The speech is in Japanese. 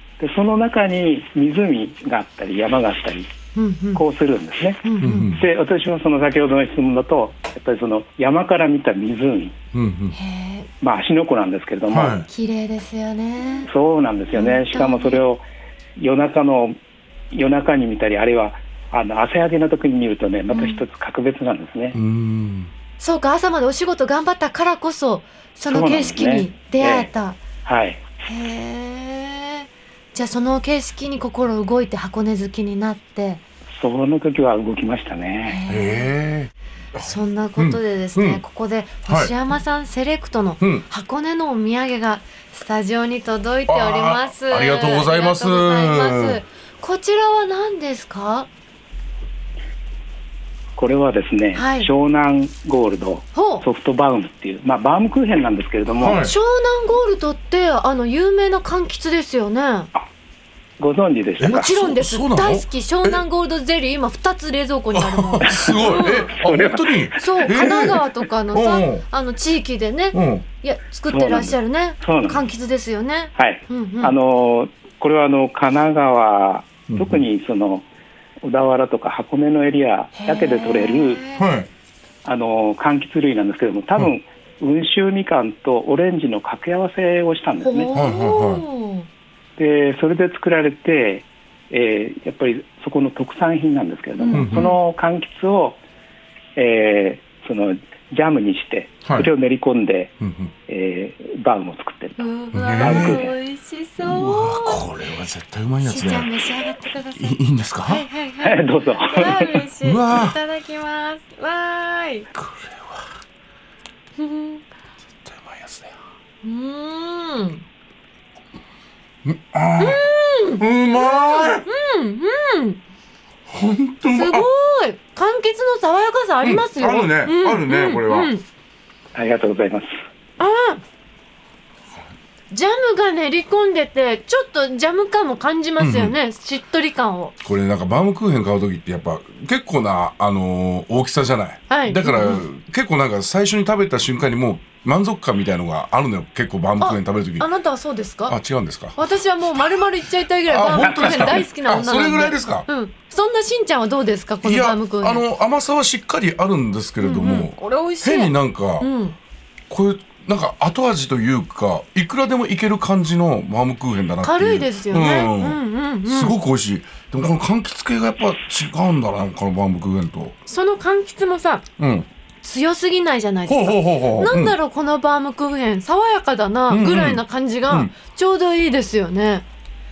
でその中に湖があったり山があったりうんうんこうするんですね、うんうんうんうんで私もその先ほどの質問だとやっぱりその山から見た湖うんうん。へえまあ芦ノ湖なんですけれども、は綺麗ですよねそうなんですよね。しかもそれを夜中の夜中に見たり、あるいはあの朝焼けの時に見るとね、また一つ格別なんですねい。う。ん。そうか朝までお仕事頑張ったからこそその景色に出会えたはい。へえじゃあその景色に心動いて箱根好きになってその時は動きましたね。へええそんなことでですね、うんここではい星山さんセレクトのえ。うん。箱根のお土産がスタジオに届いておりますあーありがとうございますありがとうございますこちらは何ですかこれはですね、はい湘南ゴールドほうソフトバウムっていう、まあバウムクーヘンなんですけれども、はい湘南ゴールドってあの有名な柑橘ですよねご存知でしたえもか。ちろんですそうそうなの大好き湘南ゴールドゼリー今2つ冷蔵庫にあるのすごい。え、あそれ本は当に。そうえー神奈川とかのさ、うんあの地域でね、うん。いや作ってらっしゃるねそうなんです柑橘ですよねはい。うんうんあのこれはあの神奈川うん、特にその小田原とか箱根のエリアだけで取れる。へーはい。あの柑橘類なんですけども多分、温州みかんとオレンジの掛け合わせをしたんですねほはいはいーでそれで作られて、えーやっぱりそこの特産品なんですけれども、うんうんその柑橘を、えーそのジャムにしてはいそれを練り込んで、うんうん。えーバウムを作ってるうねわー美味しそううわこれは絶対うまいやしつーちゃんね。召し上がってくださいいいいんですか。はいはいはい どうぞわー嬉しいいうわーただきますわーいこれはうん絶対うまいやつだよ。うんあーうまうい。ん本当うますいごい柑橘の爽やかさありますよ、うんあるねうんあるねうんこれはうんありがとうございますジャムが練り込んでてちょっとジャム感も感じますよね、しっとり感をこれなんかバウムクーヘン買う時ってやっぱ結構な、あのー大きさじゃない、はいだから、う結構なんか最初に食べた瞬間にもう満足感みたいのがあるのよ結構バウムクーヘン食べる時にああなたはそうですか違うんですか私はもう丸々いっちゃいたいぐらいバあームクーヘン本当ですか大好きな女なんであそれぐらいですかうん、そんなしんちゃんはどうですかこいのやバあームクーヘンの甘さはしっかりあるんですけれども、うんうんこれ美味しい変になんか、うん、こういうなんか後味というかいくらでもいける感じのバウムクーヘンだなっていう軽いですよね、うんうんうんうん、すごく美味しいでもこの柑橘系がやっぱ違うんだなこのバウムクーヘンとその柑橘もさうん強すぎないじゃないですほうかほうほうほうなんだろう、このバームクーヘン爽やかだなうんうんぐらいな感じうがんちょうどいいですよね、